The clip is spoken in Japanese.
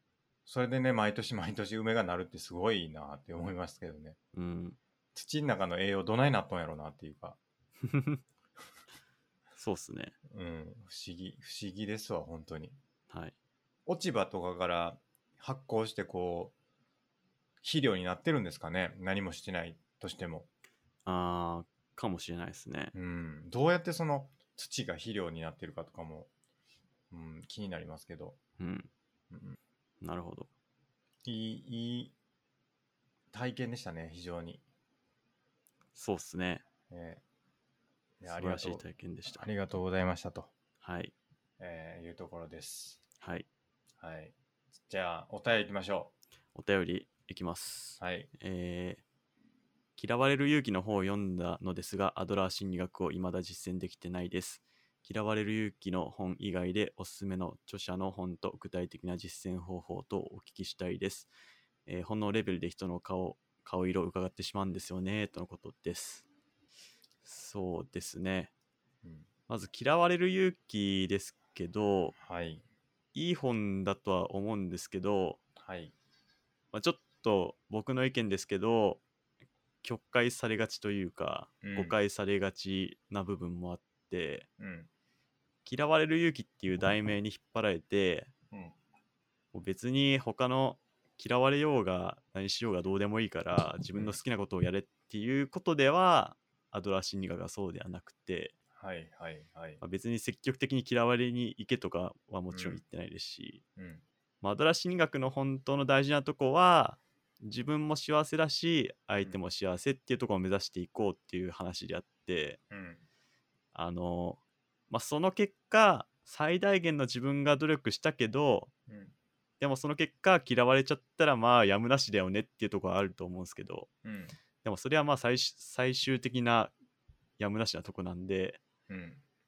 それでね、毎年 毎年梅がなるってすごいなって思いますけどね。うん。土の中の栄養どないなっとんやろなっていうか、そうっすね。うん、不思議、不思議ですわ、本当に。はい。落ち葉とかから発酵してこう、肥料になってるんですかね。何もしてないとしても。あー、かもしれないですね。うん、どうやってその土が肥料になってるかとかも、うん、気になりますけど。うん。うんなるほど。いい、いい体験でしたね、非常に。そうっすね。えーい素やあ晴りがらとしいう体験でしたあ。りがとうございましたと、はい。えーいうところです。はい。はい。じゃあ、お便りいきましょお便りいきます。う。はい。えー嫌われる勇気の方を読んだのですが、アドラー心理学を未だ実践できてないです。嫌われる勇気の本以外でおすすめの著者の本と具体的な実践方法とお聞きしたいです。えー本のレベルで人の顔、顔色を伺ってしまうんですよね、とのことです。そうですね。うんまず、嫌われる勇気ですけど、はい。いい本だとは思うんですけど、はい。まあ、ちょっと僕の意見ですけど曲解されがちというか、うん誤解されがちな部分もあってうん。 「嫌われる勇気」っていう題名に引っ張られてうん。もう別に他の嫌われようが何しようがどうでもいいから自分の好きなことをやれっていうことでは、アドラー心理学がそうではなくて、はい。はい。はいま。あ、別に積極的に嫌われに行けとかはもちろん言ってないですし、うん。まあアドラー心理学の本当の大事なとこは自分も幸せだし相手も幸せっていうところを目指していこうっていう話であってうん。あの、まあ、その結果最大限の自分が努力したけどうん。でもその結果嫌われちゃったらまあやむなしだよねっていうところはあると思うんですけどうん。でもそれはまあ最終最終的なやむなしなとこなんでうん。